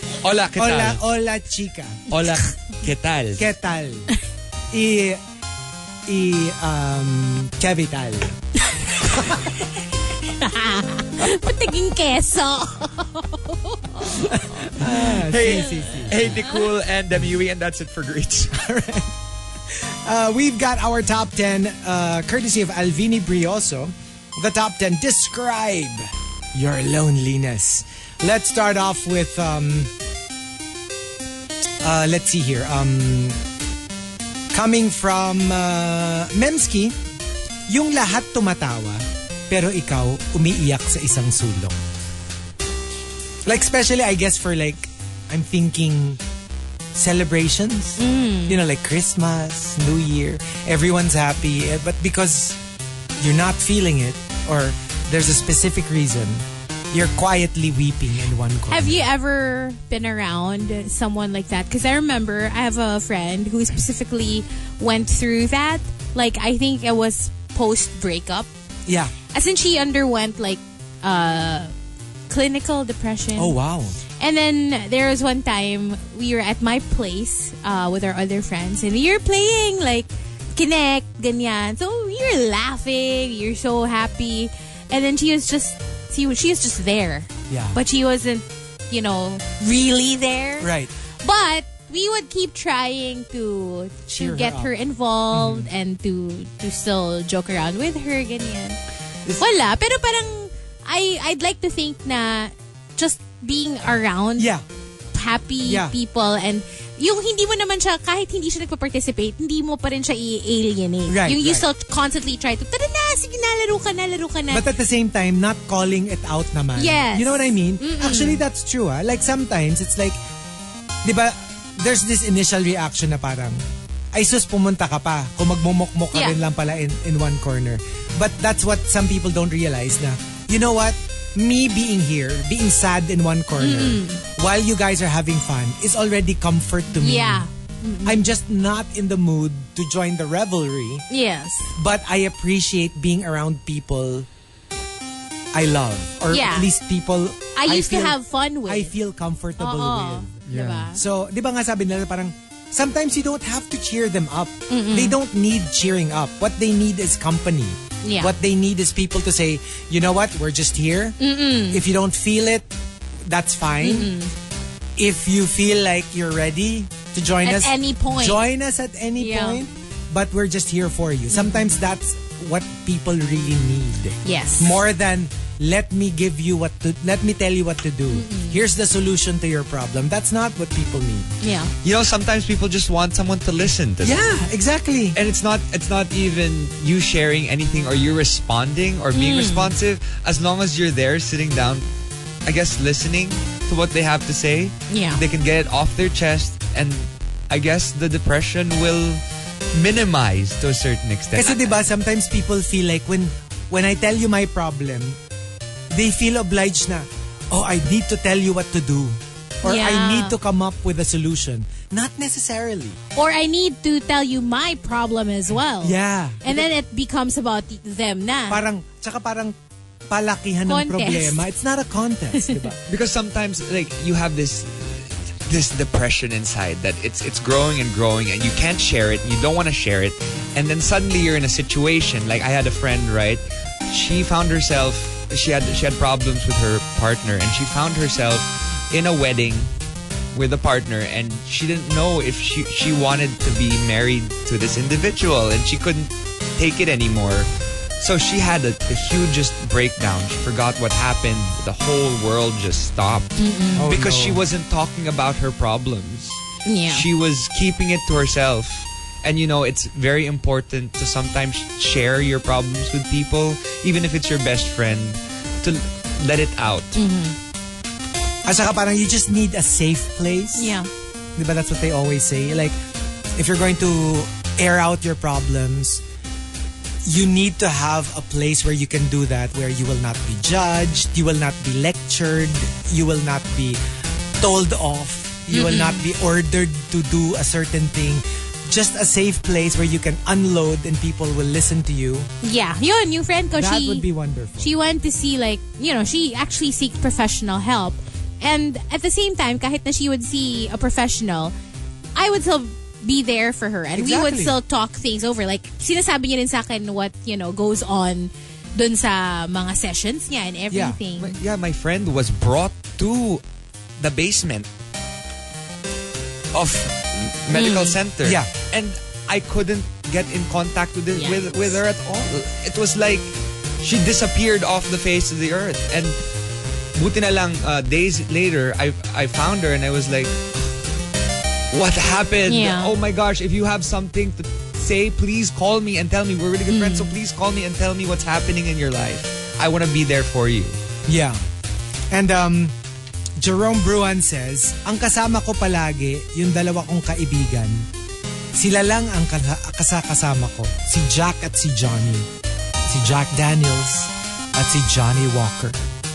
Hola, ¿qué tal? hola, hola chica. Hola, ¿qué tal? ¿Qué tal? Y. Y. Um, ¿Qué vital? Ba't naging keso? Hey, hey, Nicole and Demiwi, and that's it for greets. Uh, we've got our top 10 uh, courtesy of Alvini Brioso. The top 10 describe your loneliness. Let's start off with. Um, uh, let's see here. Um, coming from uh, Memski, yung lahat tumatawa, pero ikaw umiiyak sa isang sulong. Like especially I guess for like I'm thinking celebrations. Mm. You know like Christmas, New Year, everyone's happy eh, but because you're not feeling it or there's a specific reason, you're quietly weeping in one corner. Have you ever been around someone like that? Because I remember I have a friend who specifically went through that. Like, I think it was post breakup. Yeah. As in, she underwent like uh, clinical depression. Oh wow. And then there was one time we were at my place uh, with our other friends, and we were playing like Kinect, ganyan. So we were laughing, you're so happy, and then she was just she was she was just there. Yeah. But she wasn't, you know, really there. Right. But we would keep trying to to Cheer her get up. Mm-hmm. her, involved and to to still joke around with her ganyan. Wala, pero parang I I'd like to think na just being around Yeah. happy Yeah. people and yung hindi mo naman siya, kahit hindi siya nagpa-participate, hindi mo pa rin siya i-alienate. Right, yung you right. still constantly try to, tara na, sige na, laro ka na, laro ka na. But at the same time, not calling it out naman. Yes. You know what I mean? Actually, that's true. Ah. Like sometimes, it's like, di ba, there's this initial reaction na parang, ay sus, pumunta ka pa. Kung magmumukmuk ka Yeah. rin lang pala in, in one corner. But that's what some people don't realize na, you know what? Me being here, being sad in one corner, while you guys are having fun, is already comfort to me. Yeah. I'm just not in the mood to join the revelry yes. but I appreciate being around people I love or Yeah. at least people I used to feel- have fun with. Uh-uh. I feel comfortable Oo. with. Diba? So, 'di ba nga sabi nila parang sometimes you don't have to cheer them up. They don't need cheering up. What they need is company. Yeah. What they need is people to say, "You know what? We're just here. If you don't feel it, that's fine. If you feel like you're ready to join At us any point. join us at any Yeah. point, but we're just here for you." Sometimes that's what people really need Yes. more than let me give you what to let me tell you what to do. Here's the solution to your problem. That's not what people need. Yeah. You know, sometimes people just want someone to listen to them. Yeah, exactly. And it's not it's not even you sharing anything or you responding or being Hmm. responsive. As long as you're there sitting down, I guess listening to what they have to say. Yeah. They can get it off their chest and I guess the depression will minimize to a certain extent. Kasi 'di ba sometimes people feel like when when I tell you my problem, they feel obliged na, oh, I need to tell you what to do. Or I Yeah. need to come up with a solution. Not necessarily. Or I need to tell you my problem as well. Yeah. And then it becomes about them na. Parang, tsaka parang palakihan ng Contest. problema. It's not a contest, di ba? because sometimes like you have this this depression inside that it's it's growing and growing and you can't share it you don't want to share it and then suddenly you're in a situation like i had a friend right she found herself she had she had problems with her partner and she found herself in a wedding with a partner and she didn't know if she she wanted to be married to this individual and she couldn't take it anymore so she had a, the hugest breakdown she forgot what happened the whole world just stopped Oh, because no. she wasn't talking about her problems Yeah. she was keeping it to herself and you know it's very important to sometimes share your problems with people even if it's your best friend to let it out At saka parang you just need a safe place. yeah. Di ba that's what they always say? Like, if you're going to air out your problems, you need to have a place where you can do that, where you will not be judged, you will not be lectured, you will not be told off, you will not be ordered to do a certain thing. Just a safe place where you can unload and people will listen to you. Yeah. Yun, yung friend ko, that she, would be wonderful. she went to see like, you know, she actually seek professional help. And at the same time, kahit na she would see a professional, I would still be there for her. And we would Exactly. still talk things over. Like, sinasabi niya rin sa akin what, you know, goes on dun sa mga sessions niya and everything. My- yeah, my friend was brought to the basement of medical center. Yeah. and I couldn't get in contact with it, Yeah. with with her at all. It was like she disappeared off the face of the earth. And buti na lang uh, days later, I I found her and I was like, what happened? Yeah. Oh my gosh! If you have something to say, please call me and tell me. We're really good friends, so please call me and tell me what's happening in your life. I want to be there for you. Yeah. And um, Jerome Bruan says, Ang kasama ko palagi, yung dalawa kong kaibigan, sila lang ang kasa- kasakasama ko. Si Jack at si Johnny. Si Jack Daniels at si Johnny Walker.